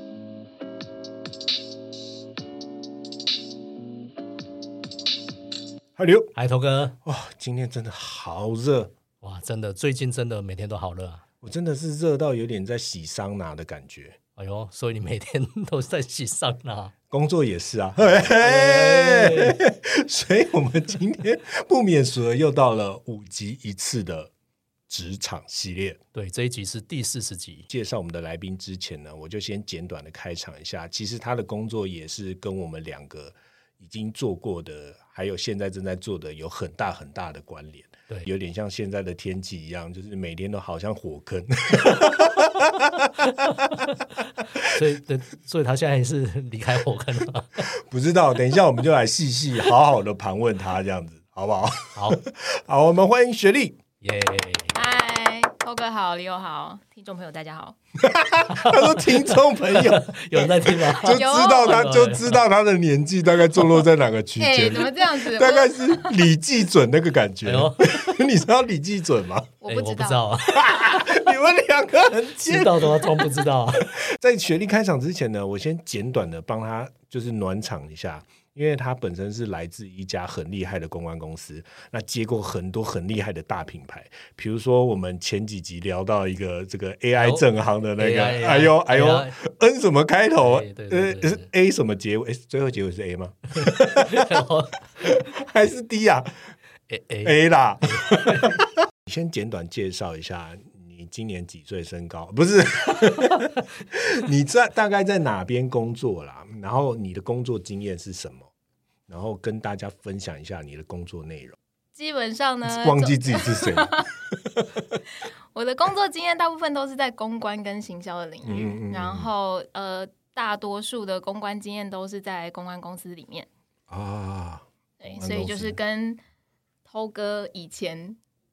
嗨刘，哎，头哥，哇、今天真的好热，哇，真的，最近真的每天都好热啊！我真的是热到有点在洗桑拿的感觉。哎呦，所以你每天都在洗桑拿，工作也是啊，嘿嘿嘿所以我们今天不免俗的又到了五集一次的职场系列。对，这一集是第四十集，介绍我们的来宾之前呢，我就先简短的开场一下。其实他的工作也是跟我们两个已经做过的，还有现在正在做的有很大很大的关联。对有点像现在的天气一样，就是每天都好像火坑。 所以，对，所以他现在也是离开火坑了。不知道，等一下我们就来细细好好的盘问他，这样子好不好？ 好，好，我们欢迎学历。耶、嗨，涛哥好，李友好，听众朋友大家好。他说：“听众朋 友有人在听吗？ 就知道他就知道他的年纪大概坐落在哪个区哎、间，怎么这样子？ 大概是李济准那个感觉哎。呦， 你知道李济准吗？我哎我我不不知知道。道啊， 你们两个很知贱。道的话装不知道 啊。在学历开场之前呢，我先简短的帮他就是暖场一下，因为他本身是来自一家很厉害的公关公司，那接过很多很厉害的大品牌，比如说我们前几集聊到一个这个哎 AI 正行的那个， AI 哎呦哎呦 AI ，N 什么开头，哎对对对对呃是 A 什么结尾，诶最后结尾是 A 吗？ 然后还是 D 啊哎哎， ？A 啦。你先简短介绍一下，你今年几岁？身高不是？ 你在大概在哪边工作啦？然后你的工作经验是什么？然后跟大家分享一下你的工作内容。基本上呢，忘记自己是 谁，我的工作经验大部分都是在公关跟行销的领域，嗯嗯嗯嗯然后呃，大多数的公关经验都是在公关公司里面，啊？对公，关所以公就司是跟涛哥以前的